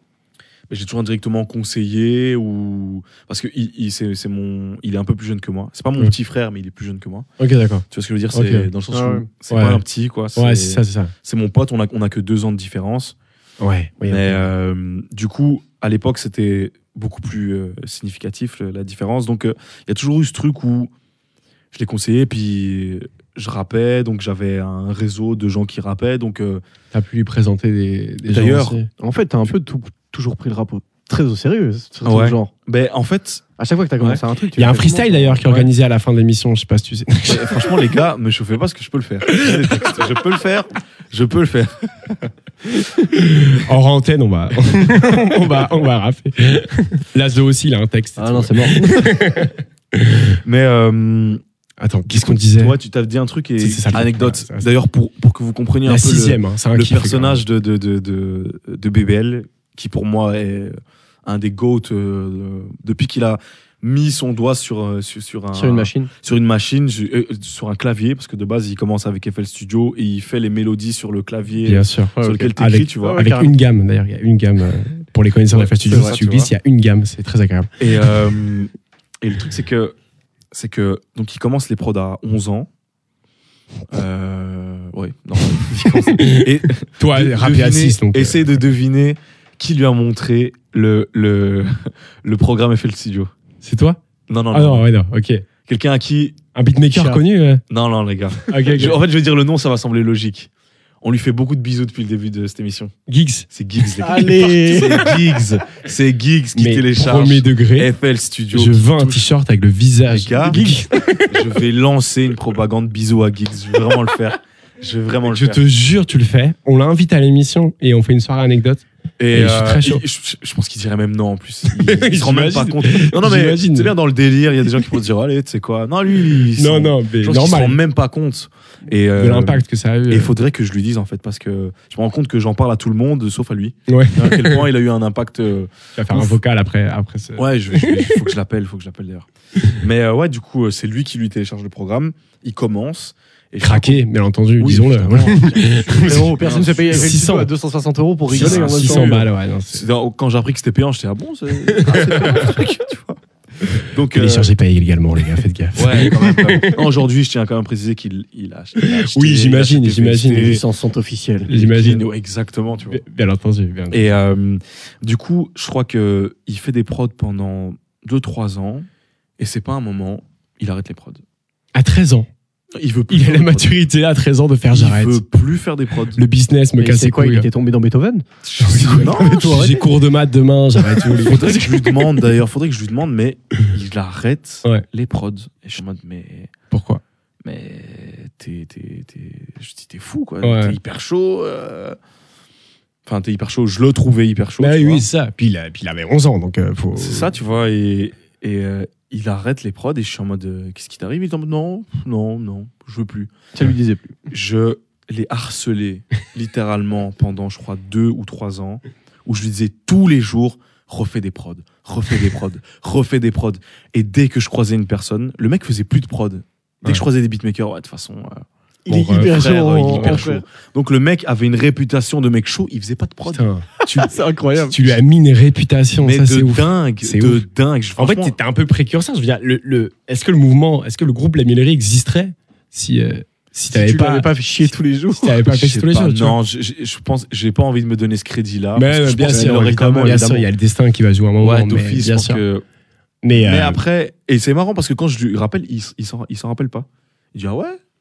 j'ai toujours indirectement conseillé ou parce que il, il- c'est, c'est mon il est un peu plus jeune que moi c'est pas mon Ouais. petit frère mais il est plus jeune que moi Ok, d'accord. tu vois ce que je veux dire c'est Mm. Ok. dans le sens Ah où ouais. c'est Ouais. pas un petit quoi c'est, Ouais, c'est ça, c'est ça. c'est mon pote on a on a que deux ans de différence Ouais. oui, mais ok. euh, du coup à l'époque c'était beaucoup plus euh, significatif le- la différence donc euh, il y a toujours eu ce truc où je l'ai conseillé puis je rappais donc j'avais un réseau de gens qui rappaient donc euh, T'as pu lui présenter des, des gens. D'ailleurs, aussi. En fait, t'as un peu tout- toujours pris le rapport très au sérieux. ce truc, Ouais. Genre, ben en fait à chaque fois que t'as commencé un truc, tu il y a l'as un fait freestyle vraiment. d'ailleurs qui est Ouais. organisé à la fin de l'émission. Je sais pas si tu sais. Ouais, Franchement, les gars, me chauffez pas parce que je peux le faire. J'ai des textes. Je peux le faire. Je peux le faire. Hors antenne, on va, on va, on va rafler. Lazo aussi, il a un texte. et Ah tout. non, c'est mort. Mais euh, Attends, qu'est-ce qu'on disait toi, tu t'as dit un truc et C'est- c'est ça, le anecdote. truc, là, ça, ça. D'ailleurs, pour, pour que vous compreniez un La peu le- sixième, hein, c'est un le, kiff, personnage de, de, de, de, de BBL, qui pour moi est un des GOAT euh, depuis qu'il a mis son doigt sur, euh, sur, sur un, Sur une machine. sur une machine, je- euh, sur un clavier, parce que de base, il commence avec FL Studio et il fait les mélodies sur le clavier. Bien sûr. Sur lequel t'écris, Avec- tu vois. Avec Ouais, une gamme, d'ailleurs, il y a une gamme. euh, Pour les connaisseurs de Ouais, FL Studio, c'est vrai, si tu tu glisses, vois. il y a une gamme, c'est très agréable. Et, euh, et le truc, c'est que, c'est que, donc, il commence les prods à 11 ans. Euh, ouais, non. il commence- et Toi, de- rappé à devinez- 6, donc. euh, Essayez de deviner qui lui a montré le, le, le programme FL Studio. C'est toi Non, non, Ah non. non, ouais, non, ok. Quelqu'un à qui. Un beatmaker Chat. connu euh Non, non, les gars. Ok, ok. Je- en fait, je vais dire le nom, ça va sembler logique. On lui fait beaucoup de bisous depuis le début de cette émission. Geeks. C'est Giggs, les gars. Allez C'est Giggs. C'est Giggs qui Mais télécharge premier degré, FL Studio. je qui veux un touche t-shirt avec le visage. Les gars, de Geeks. je vais lancer une propagande bisous à Geeks. Je vais vraiment le faire. Je vais vraiment le Je faire. te jure, tu le fais. On l'invite à l'émission et on fait une soirée anecdote. Et je suis très chaud. il- je, je pense qu'il dirait même non en plus. Il, il se rend même pas J'imagine. compte. Non, non, mais J'imagine. c'est bien dans le délire. Il y a des gens qui vont se dire Allez, tu sais quoi. Non, lui, il, il Non, s'en- non, mais je pense qu'il se rend normal. même pas compte. Et, De euh, l'impact que ça a eu. Et euh, il faudrait que je lui dise en fait, parce que je me rends compte que j'en parle à tout le monde sauf à lui. Ouais. À quel point il a eu un impact. euh, Tu vas faire un ouf. vocal après, après ce. Ouais, je, je- je- faut que je l'appelle, faut que je l'appelle d'ailleurs. Mais euh, ouais, du coup, euh, c'est lui qui lui télécharge le programme. Il commence. Et je- Craqué, bien entendu, Oui, disons-le. évidemment. Voilà. Frérot, personne ne s'est payé avec 600. à 260 euros pour rigoler. en même temps. 600 balles, ouais. non, c'est- C'est dans- quand j'ai appris que c'était payant, j'étais ah bon, c'est ah, c'est payant, le truc, tu vois. Donc, Les euh, charges payées également, les gars, faites gaffe. Ouais, quand même, quand même. Non, Aujourd'hui, je tiens à quand même à préciser qu'il il a, il a acheté- Oui, il a j'imagine, acheté j'imagine. PVC, Ils s'en sont officiels. J'imagine. Gino, Exactement, tu vois. Bien entendu. bien entendu. Et euh, du coup, je crois que il fait des prods pendant 2-3 ans, et c'est pas un moment, il arrête les prods. À 13 ans, Il veut plus il a faire la des prods. maturité à 13 ans de faire Il j'arrête. veut plus faire des prods. Le business me Mais casse c'est les quoi Il couilles. était tombé dans Beethoven Non, J'ai cours de maths demain, j'arrête tout. les gars. faudrait que je lui demande d'ailleurs, faudrait que je lui demande, mais il arrête Ouais. les prods. Et je suis en mode, mais, Pourquoi mais t'es, t'es, t'es, je dis, t'es fou quoi, Ouais. t'es hyper chaud. euh. Enfin, t'es hyper chaud, je le trouvais hyper chaud. Bah tu vois. oui, ça. Puis il, a- puis il avait 11 ans, donc euh, faut. C'est ça, tu vois, et, et euh, il arrête les prods et je suis en mode euh, qu'est-ce qui t'arrive Il est en mode non, non, non, je veux plus. Ça lui disait plus. Je l'ai harcelé littéralement pendant, je crois, deux ou trois ans, où je lui disais tous les jours refais des prods, refais des prods, refais des prods. Et dès que je croisais une personne, le mec faisait plus de prods. Dès Ouais. que je croisais des beatmakers, ouais, de toute façon. euh, Bon, euh, frère, chaud, il est en hyper fait. chaud. Donc le mec avait une réputation de mec chaud, il faisait pas de prod. Putain, tu, C'est incroyable. tu lui as mis une réputation, Mais ça c'est de ouf. dingue, C'est de ouf. dingue. En fait, Franchement, t'étais un peu précurseur. Je veux dire, le, le- est-ce que le mouvement, est-ce que le groupe La Millerie existerait si, euh, si Tu t'avais lui pas, avais pas fait chier tous les jours. si t'avais pas fait Je sais tous les pas, jours tu vois. Non, je, je- je pense, j'ai pas envie de me donner ce crédit-là. Mais parce que euh, je bien pense qu'il sûr, l'aurait quand évidemment, même, bien évidemment. sûr, il y a le destin qui va jouer un moment. Ouais, mais d'office, je bien pense sûr. que- Mais, euh, Mais après, et c'est marrant parce que quand je lui rappelle, il, s- il s'en, il s'en rappelle pas. Il dit ah ouais.